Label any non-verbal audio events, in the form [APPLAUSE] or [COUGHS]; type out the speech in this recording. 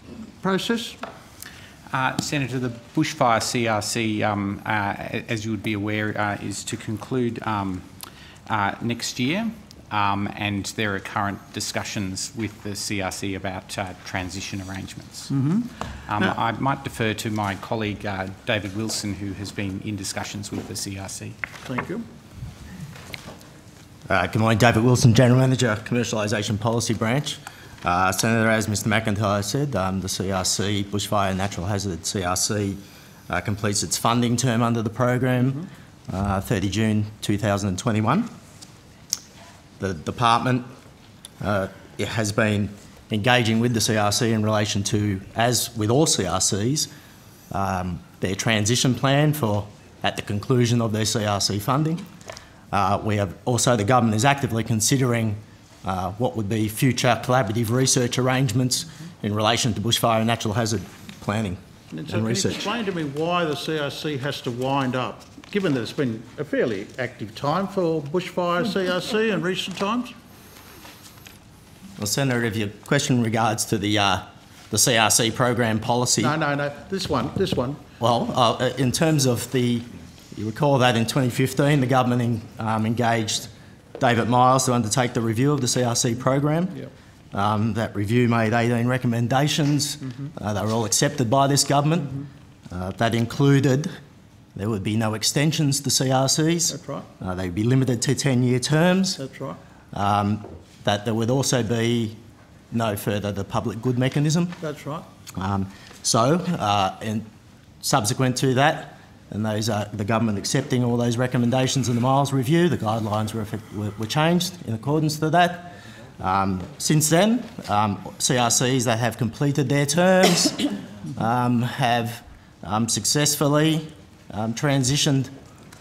process? Uh, Senator, the bushfire CRC, um, uh, as you would be aware, uh, is to conclude um, uh, next year, um, and there are current discussions with the CRC about uh, transition arrangements. Um, I might defer to my colleague uh, David Wilson, who has been in discussions with the CRC. Thank you. Uh, good morning, David Wilson, General Manager, Commercialisation Policy Branch. Uh, Senator, as Mr McIntyre said, um, the CRC, Bushfire Natural Hazard CRC, uh, completes its funding term under the program, uh, 30 June 2021. The department uh, it has been engaging with the CRC in relation to, as with all CRCs, um, their transition plan for at the conclusion of their CRC funding. Uh, we have also the government is actively considering uh, what would be future collaborative research arrangements in relation to bushfire and natural hazard planning And and, so can you research. explain to me why the CRC has to wind up, given that it's been a fairly active time for bushfire CRC in recent times? Well, Senator, if your question regards to the uh, the CRC program policy, No, no, no, this one, this one. well, uh, in terms of the, you recall that in 2015 the government en- um, engaged David Miles to undertake the review of the CRC program. Yep. Um, that review made 18 recommendations. Uh, they were all accepted by this government. Uh, that included there would be no extensions to CRCs. That's right, Uh, they'd be limited to 10-year terms. that's right, Um, that there would also be no further the public good mechanism. that's right. Um, so, uh, and subsequent to that, and those uh, the government accepting all those recommendations in the Miles review, the guidelines were, were, were changed in accordance to that. Um, since then, um, CRCs that have completed their terms [COUGHS] um, have um, successfully um, transitioned